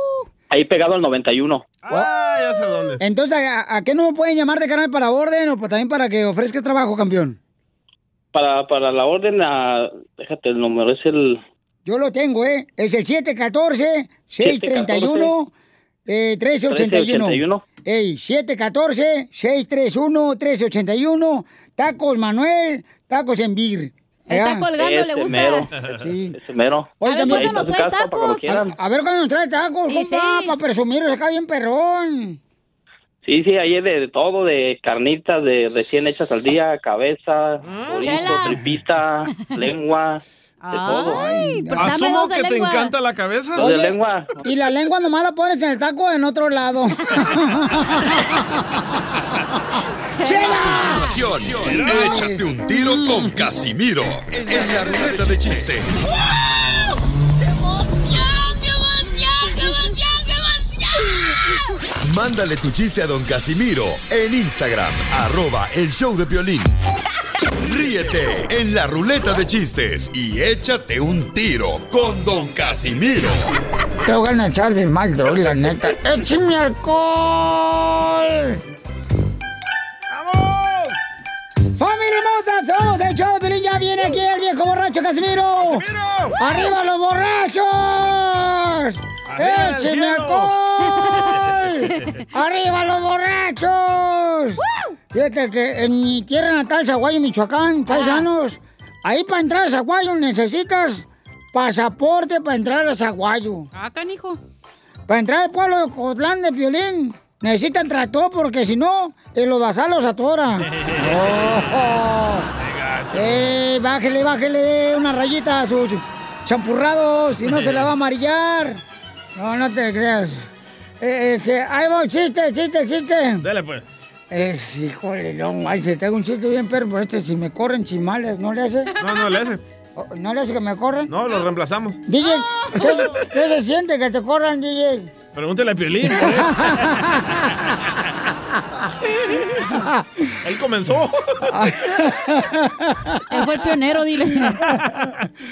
ahí pegado al 91. Ah, ya sé dónde. Entonces, ¿a, a qué no me pueden llamar de canal para orden o pa- también para que ofrezcas trabajo, campeón? Para, para la orden, ah, déjate, el número es el... Yo lo tengo, ¿eh? Es el 714-631-1381. 1381. Ey, 714-631-1381. Tacos Manuel, tacos en Vir. Está colgando, le gusta. mero. Sí. Ese mero. Oye, A ver, ¿cuándo nos trae tacos? A ver cuándo nos trae tacos, Sí, compa, sí. para presumirlos acá bien perrón. Sí, sí, ahí es de, de todo, de carnitas, de recién hechas al día, cabeza, chorizo, Chela. tripita, lengua, de todo. Ay, pero dame Asumo dos de que te lengua. encanta la cabeza. Dos de lengua. Y la lengua nomás la pones en el taco en otro lado. ¡Chela! Échate un tiro con Casimiro en la ruleta de chiste. Mándale tu chiste a don Casimiro en Instagram, arroba el show de violín. Ríete en la ruleta de chistes y échate un tiro con don Casimiro. Te voy a echar de mal, droga, la neta. ¡Échame alcohol! ¡Familia hermosa! ¡Somos el show de Pelín! ¡Ya viene aquí el viejo borracho Casimiro! ¡Arriba los borrachos! ¡Arriba el ¡Écheme alcohol! ¡Arriba los borrachos! Fíjate que en mi tierra natal, Zaguayo, Michoacán, paisanos, ahí para entrar a Zaguayo necesitas pasaporte para entrar a Zaguayo. Ah, canijo. Para entrar al pueblo de Cotlán de Piolín, necesitan tractor porque si no, el lodazal los atora. Oh. Sí, bájele, bájele una rayita a sus champurrados, si no se la va a amarillar. No, no te creas. Eh, este, ahí va un chiste, chiste, chiste. Dale, pues. Es, híjole, no, ay, se tengo un chiste bien perro, pero este, si me corren chimales, ¿no le hace? No, no le hace. ¿No le hace que me corran? No, lo reemplazamos. DJ, ¿qué, qué se siente que te corran, DJ? Pregúntele a Piolín. ¿eh? Él comenzó. Él fue el pionero, dile.